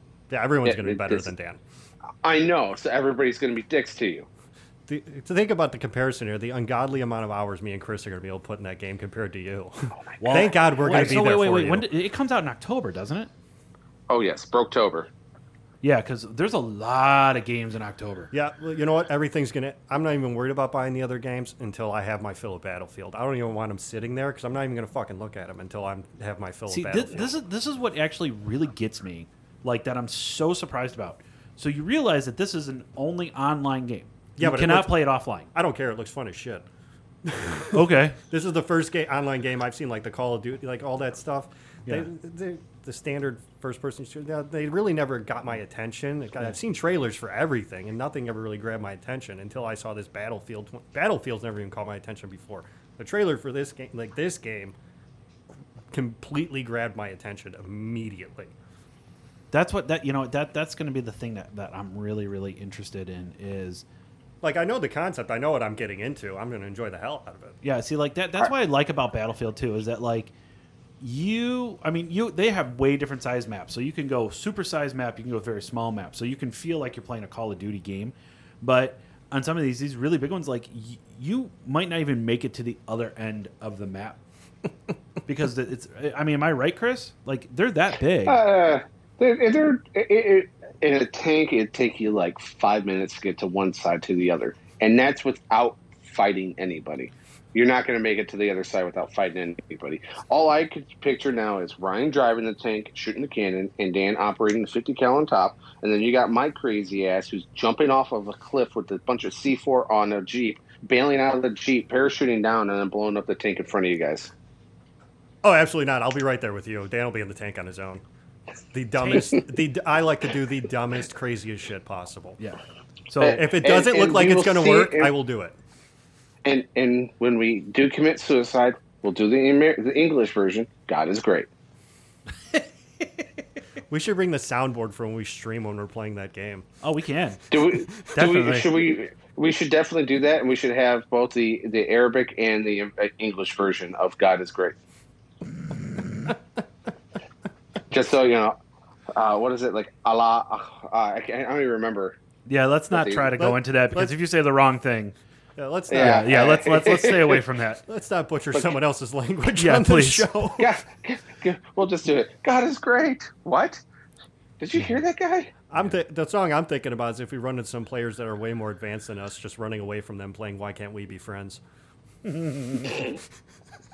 yeah, everyone's Yeah, going to be it- better this- than Dan. I know. So everybody's gonna be dicks to you. The, to think about the comparison here, the ungodly amount of hours me and Chris are going to be able to put in that game compared to you. Thank God we're going to Oh wait, so be there wait, wait, for wait. you. When do, it comes out in October, doesn't it? Oh yes, Broketober. Yeah, because there's a lot of games in October. Yeah, well, you know what? Everything's gonna. I'm not even worried about buying the other games until I have my fill of Battlefield. I don't even want them sitting there because I'm not even gonna fucking look at them until I have my fill See, of this, Battlefield. this is this is what actually really gets me, like that I'm so surprised about. So you realize that this is an only online game. Yeah, you but it cannot looks- play it offline. I don't care. It looks fun as shit. Okay. This is the first game online game I've seen like the Call of Duty, like all that stuff. Yeah. They, they, the standard first person shooter. They really never got my attention. Like, I've seen trailers for everything, and nothing ever really grabbed my attention until I saw this Battlefield. tw- Battlefield's never even caught my attention before. The trailer for this game, like this game, completely grabbed my attention immediately. That's what that you know that that's going to be the thing that, that I'm really really interested in is Like I know the concept, I know what I'm getting into. I'm going to enjoy the hell out of it. yeah see like that that's what I like about Battlefield too is that like you I mean you they have way different size maps so you can go super size map you can go very small map so you can feel like you're playing a Call of Duty game but on some of these these really big ones like y- you might not even make it to the other end of the map because it's I mean am I right Chris like they're that big Uh, they're, they're, it, it, in a tank, it'd take you like five minutes to get to one side to the other. And that's without fighting anybody. You're not going to make it to the other side without fighting anybody. All I could picture now is Ryan driving the tank, shooting the cannon, and Dan operating the 50 cal on top. And then you got my crazy ass who's jumping off of a cliff with a bunch of C4 on a Jeep, bailing out of the Jeep, parachuting down, and then blowing up the tank in front of you guys. Oh, absolutely not. I'll be right there with you. Dan will be in the tank on his own. The dumbest. the I like to do the dumbest, craziest shit possible. yeah so Eh, If it And- doesn't look and like we it's will going to see work, if- I will do it. and and when we do commit suicide, we'll do the Amer- the English version. God is great. We should bring the soundboard for when we stream when we're playing that game. oh we can Do we? do Definitely. we should we? We should definitely do that, and we should have both the the Arabic and the uh, English version of God is great. Just so you know, uh, what is it like? Allah? Uh, I, can't, I don't even remember. Yeah, let's not Let's- try to go let- into that because let's- if you say the wrong thing, Yeah, let's not. yeah, Yeah. yeah, let's let's let's stay away from that. Let's not butcher someone else's language Yeah, on please. this show. God, God- we'll just do it. God is great. What? Did you hear that guy? I'm th- the song I'm thinking about is if we run into some players that are way more advanced than us, just running away from them, playing "Why Can't We Be Friends."